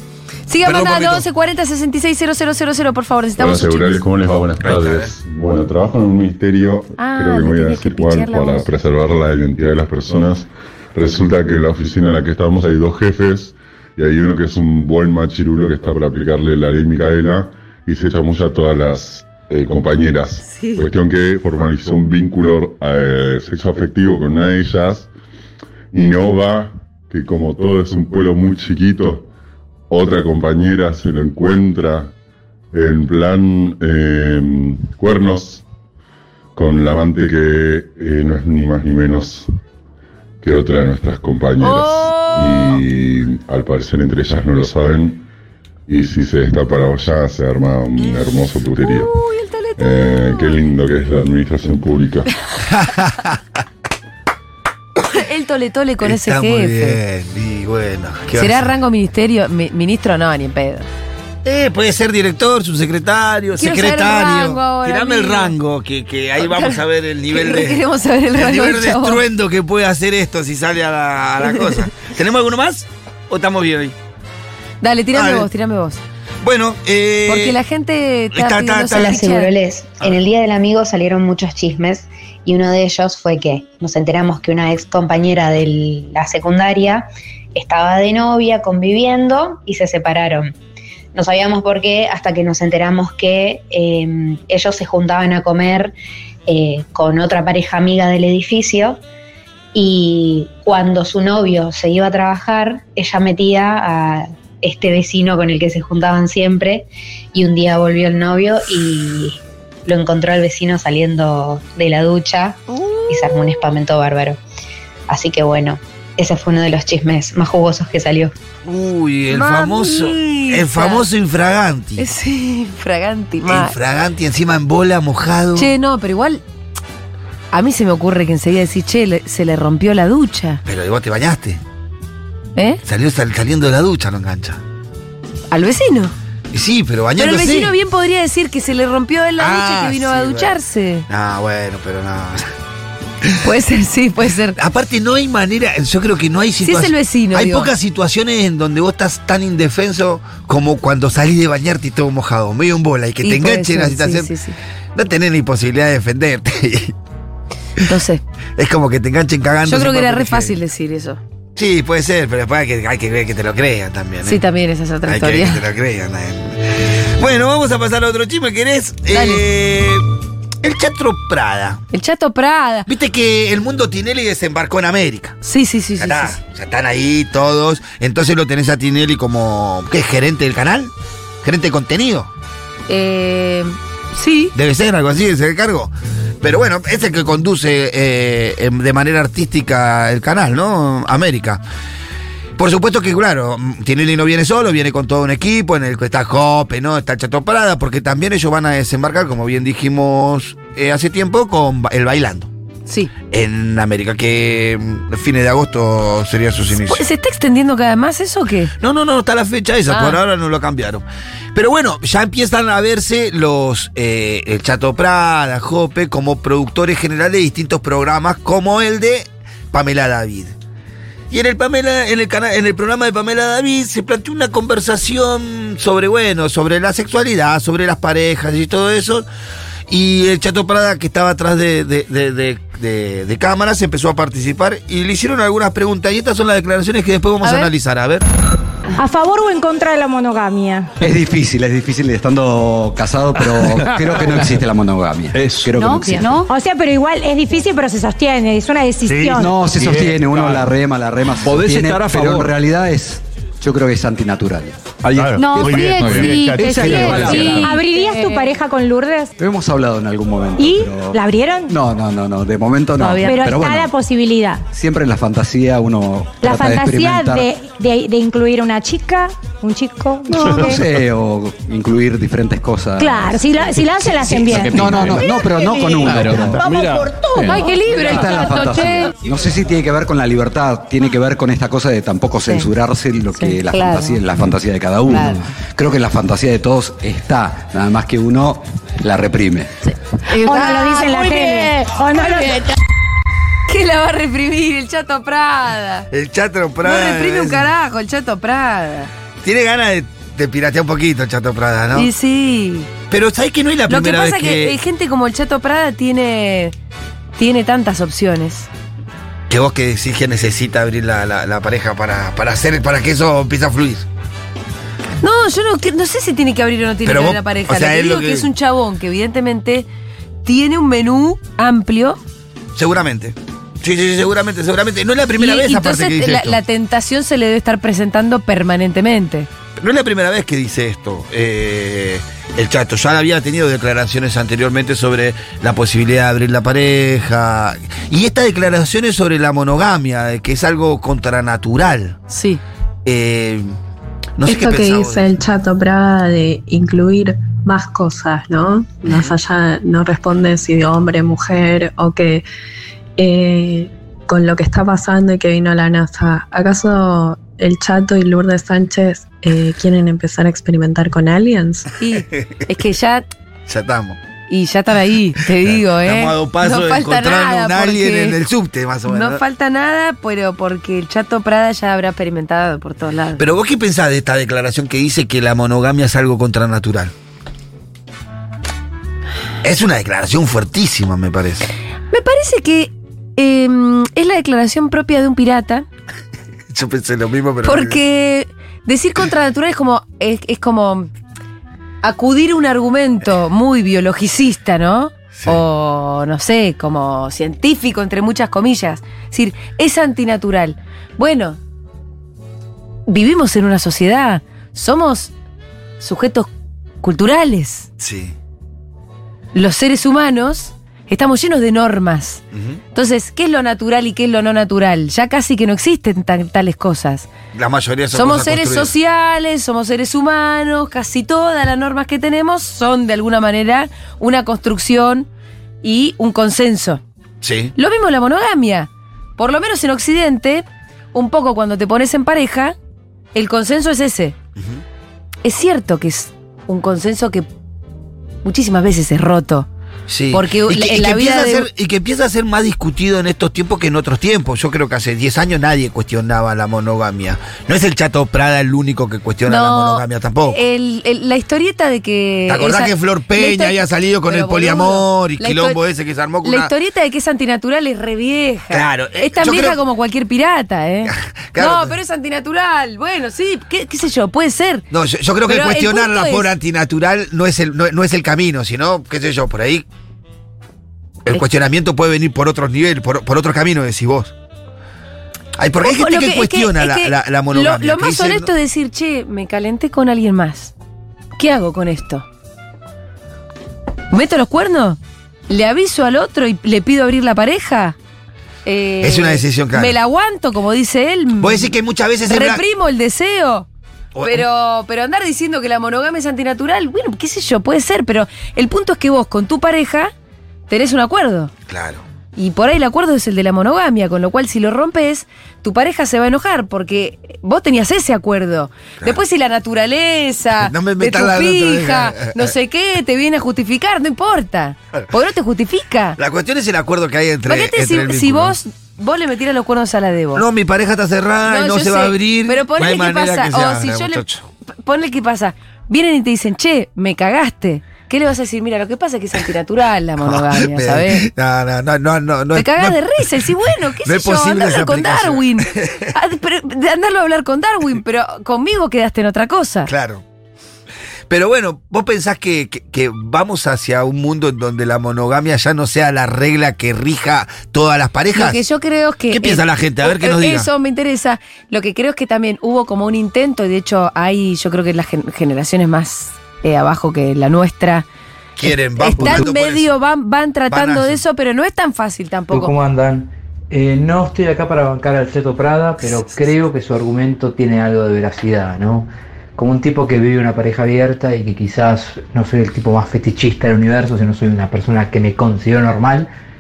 Siga Perdón, mandando papito. 1140 660000, por favor, necesitamos Buenas sus segurarios, chismes. ¿cómo les va? Buenas tardes. Bueno, trabajo en un ministerio, Ah, creo que le me voy a tenés que decir cuál, pichar la este para voz. preservar la identidad de las personas. Resulta que en la oficina en la que estamos hay dos jefes, y hay uno que es un buen machirulo que está para aplicarle la ley Micaela, y se chamulla a todas las eh, compañeras. Sí. Cuestión que formalizó un vínculo eh, sexo afectivo con una de ellas, y no va, que como todo es un pueblo muy chiquito, otra compañera se lo encuentra en plan eh, cuernos con la amante que eh, no es ni más ni menos que otra de nuestras compañeras. ¡Oh! Y al parecer entre ellas no lo saben. Y si se está para olla se arma un hermoso puterío. Uy, el teléfono. Eh, qué lindo que es la administración pública. El tole tole con está ese muy jefe. bien. Y bueno, ¿qué ¿Será vas a hacer? rango ministerio? Mi- ministro no, ni en pedo. Eh, puede ser director, subsecretario, Quiero saber el secretario. rango ahora, Tirame el amigo. rango, que, que ahí vamos a ver el nivel de. Queremos saber el rango nivel del de chabón. estruendo que puede hacer esto si sale a la, a la cosa. ¿Tenemos alguno más? ¿O estamos bien hoy? Dale, tirame Dale. vos, tirame vos. Bueno, eh. Porque la gente está, está- pidiendo está- esa está- Hola, ficha. Seguroles. A En ver. el Día del Amigo salieron muchos chismes y uno de ellos fue que nos enteramos que una ex compañera de la secundaria estaba de novia conviviendo y se separaron. No sabíamos por qué hasta que nos enteramos que eh, ellos se juntaban a comer eh, con otra pareja amiga del edificio y cuando su novio se iba a trabajar, ella metía a este vecino con el que se juntaban siempre y un día volvió el novio y lo encontró al vecino saliendo de la ducha y se armó un espamento bárbaro. Así que bueno, Ese fue uno de los chismes más jugosos que salió. Uy, el Mamita. famoso. El famoso infraganti. Es infraganti, mal. infraganti encima en bola, mojado. Che, no, pero igual. A mí se me ocurre que enseguida decís, che, le- se le rompió la ducha. Pero vos te bañaste. ¿Eh? Salió sal- saliendo de la ducha, no engancha. Al vecino. Y sí, pero Pero bañándose. el vecino bien podría decir que se le rompió en la ducha y Ah, que vino sí, a bueno. ducharse. Ah, bueno, pero no. Puede ser, sí, puede ser. Aparte, no hay manera. Yo creo que no hay Si es el situaciones. vecino. hay digo. pocas situaciones en donde vos estás tan indefenso como cuando salís de bañarte y todo mojado, medio en bola, y que Y te puede enganche en la ser, sí, situación. sí, sí. No tenés ni posibilidad de defenderte. No sé. es como que te enganchen cagando. Yo creo sin que era re papel fácil higiénico. decir eso. Sí, puede ser, pero después hay que, hay que ver que te lo crean también. ¿eh? Sí, también esa es otra Hay que ver que historia. te lo crean. ¿eh? Bueno, vamos a pasar a otro chisme. ¿Querés? Dale. Eh, el Chatro Prada. El Chato Prada. Viste que el mundo Tinelli desembarcó en América. Sí, sí, sí, Ya sí. está, sí, sí. ya están ahí todos. Entonces lo tenés a Tinelli como. ¿Qué? ¿Gerente del canal? ¿Gerente de contenido? Eh, sí. Debe ser algo así, ese cargo. Pero bueno, es el que conduce eh, em, de manera artística el canal, ¿no? América. Por supuesto que, claro, mm, Tinelli no viene solo, viene con todo un equipo, en el que está Jope, ¿no? Está Chato Prada, porque también ellos van a desembarcar, como bien dijimos eh, hace tiempo, con Ba- el Bailando Sí. en América, que mm, fines de agosto sería sus inicios. Pues, ¿Se está extendiendo cada vez más eso o qué? No, no, no, está la fecha esa, Ah. por ahora no lo cambiaron. Pero bueno, ya empiezan a verse los eh, el Chato Prada, Jope, como productores generales de distintos programas, como el de Pamela David. Y en el, Pamela, en, el cana- en el programa de Pamela David se planteó una conversación sobre, bueno, sobre la sexualidad, sobre las parejas y todo eso. Y el Chato Prada, que estaba atrás de, de, de- de- de- de cámaras, empezó a participar y le hicieron algunas preguntas. Y estas son las declaraciones que después vamos A a ver. analizar. A ver. ¿A favor o en contra de la monogamia? Es difícil, es difícil estando casado, pero creo que no existe la monogamia. Creo que no ¿No? existe. ¿No? O sea, pero igual es difícil, pero se sostiene, es una decisión. No, se sostiene, uno claro. la rema, la rema. se Podés sostiene, estar a Pero favor. en realidad es, yo creo que es antinatural. Ahí está. No, Muy sí bien, muy bien. existe, Esa es sí la existe. palabra. ¿Abrirías tu pareja con Lourdes? Lo hemos hablado en algún momento. ¿Y pero- la abrieron? No, no, no, no, de momento no. Todavía no. Pero, Pero está la bueno, posibilidad. siempre en la fantasía uno La trata fantasía de experimentar. de, de- de incluir una chica, un chico. No, no ¿qué? sé, o incluir diferentes cosas. Claro, si la, si la hacen, la hacen sí, bien. sí. No, no, no, no, pero no con uno. pero- Mira, bien. ¡Ay, qué libre el Está en la Chato, fantasía. che! No sé si tiene que ver con la libertad, tiene que ver con esta cosa de tampoco censurarse lo que la, claro. fantasía, la fantasía de cada uno. Claro. Creo que la fantasía de todos está, nada más que uno la reprime. O Ah, no lo dice en la muy tele. bien, O no lo- ¿Qué la va a reprimir el Chato Prada? El Chato No Prada. reprime un Ah, es- carajo el Chato Prada. Tiene ganas de, de piratear un poquito el Chato Prada, ¿no? Y sí. Pero sabés que no es la Lo que primera pasa vez que... eh, gente como el Chato Prada tiene, tiene tantas opciones. que vos que decís que necesita abrir la, la- la pareja para, para hacer, para que eso empiece a fluir. No, yo no, que- no sé si tiene que abrir o no tiene Pero que vos- abrir la pareja. o sea, lo que es lo digo que... que- es un chabón que evidentemente tiene un menú amplio. Seguramente. Sí, sí, sí, seguramente, seguramente. No es la primera y, vez y aparte entonces que dice la, esto. la tentación se le debe estar presentando permanentemente. No es la primera vez que dice esto. eh, el chato ya había tenido declaraciones anteriormente sobre la posibilidad de abrir la pareja. Y estas declaraciones sobre la monogamia, eh, que es algo contranatural. Sí. Eh, no sé Esto qué que pensás dice vos. el Chato Prada de incluir más cosas, ¿no? Más allá no responde si de hombre, mujer o que eh, con lo que está pasando y que vino la NASA. ¿Acaso el Chato y Lourdes Sánchez eh, quieren empezar a experimentar con aliens? Y es que ya, Ya estamos. y ya están ahí, te digo, ¿eh? Estamos a dos pasos No de falta encontrar nada un alien porque- en el subte, más o menos. No falta nada, pero porque el Chato Prada ya habrá experimentado por todos lados. Pero vos qué pensás de esta declaración que dice que la monogamia es algo contranatural. Es una declaración fuertísima, me parece. Me parece que eh, es la declaración propia de un pirata, Yo pensé lo mismo, pero. porque decir contranatural es como, es, es como acudir a un argumento muy biologicista, ¿no? Sí. O no sé, como científico, entre muchas comillas. Es decir, es antinatural. Bueno, vivimos en una sociedad, somos sujetos culturales. Sí. los seres humanos Estamos llenos de normas. Ujú. Entonces, ¿qué es lo natural y qué es lo no natural? Ya casi que no existen tan- tales cosas. La mayoría son somos cosas seres construidas. sociales, somos seres humanos, casi todas las normas que tenemos son de alguna manera una construcción y un consenso. Sí. Lo mismo la monogamia. Por lo menos en Occidente, un poco cuando te pones en pareja, el consenso es ese. Ujú. Es cierto que es un consenso que muchísimas veces es roto. Sí. Porque y la- que, y la que vida empieza a de- ser, y que empieza a ser más discutido en estos tiempos que en otros tiempos. Yo creo que hace 10 años nadie cuestionaba la monogamia. No es el Chato Prada el único que cuestiona la No, monogamia tampoco. el- el- la historieta de que. Oh. ¿Te acordás esa- que Flor la Peña histo- había salido con Pero, el poliamor y boludo, la quilombo histo- ese que se armó con La una- historieta de que es antinatural es re vieja. Claro, eh, Es tan yo vieja creo- como cualquier pirata, ¿eh? Claro. No, pero es antinatural. Bueno, sí, qué, qué sé yo, puede ser. No, yo, yo creo que Pero el cuestionarla punto por es- antinatural no es, el, no, no es el camino, sino, qué sé yo, por ahí. El Es- cuestionamiento puede venir por otros niveles, por, por otro camino, decís vos. Ay, porque hay Ojo, gente lo que, es cuestiona es la- que la, la, lo- monogamia. Lo, que más dice, honesto es decir, che, me calenté con alguien más. ¿Qué hago con esto? ¿Meto los cuernos? ¿Le aviso al otro y le pido abrir la pareja? Eh, Es una decisión clara. ¿Me la aguanto, como dice él? Vos decís que muchas veces es blan- Reprimo el deseo. O- Pero, pero andar diciendo que la monogamia es antinatural, bueno, qué sé yo, puede ser, pero el punto es que vos con tu pareja tenés un acuerdo. Claro. Y por ahí el acuerdo es el de la monogamia, con lo cual si lo rompes, tu pareja se va a enojar porque vos tenías ese acuerdo. Después si la naturaleza, No me de metas tu la pija, naturaleza. no sé qué, te viene a justificar, no importa. Porque no te justifica. La cuestión es el acuerdo que hay entre. Imagínate entre si, el si vínculo. vos, vos le metieras los cuernos a la de vos. No, mi pareja está cerrada y no yo se va a sé, abrir. Pero no hay ponle qué manera pasa. que se o abra, si yo le. muchacho. p- Ponle qué pasa. Vienen y te dicen, che, me cagaste. ¿Qué le vas a decir? Mira, lo que pasa es que es antinatural la monogamia, Me- ¿sabes? No, no, no, no, no. no Te es- cagás no- de risa y decís, bueno, qué no sé es yo, posible andarlo esa con aplicación. Darwin. Ah, pero de andarlo a hablar con Darwin, pero conmigo quedaste en otra cosa. Claro. Pero bueno, ¿vos pensás que, que- que vamos hacia un mundo en donde la monogamia ya no sea la regla que rija todas las Lo parejas? que yo creo es que. eh, ¿Qué piensa la gente? A ver qué nos diga. Eso me interesa. Lo que creo es que también hubo como un intento, y de hecho, hay, yo creo que las gen- generaciones más eh, abajo que la nuestra, Quieren, van Están pujando por medio, eso. van, van tratando Van a- de eso, pero no es tan fácil Pues, tampoco. ¿Cómo andan? Eh, no estoy acá para bancar al Cheto Prada, pero creo que su argumento tiene algo de veracidad, ¿no? Como un tipo que vive una pareja abierta y que quizás no soy el tipo más fetichista del universo, sino soy una persona que me considero normal,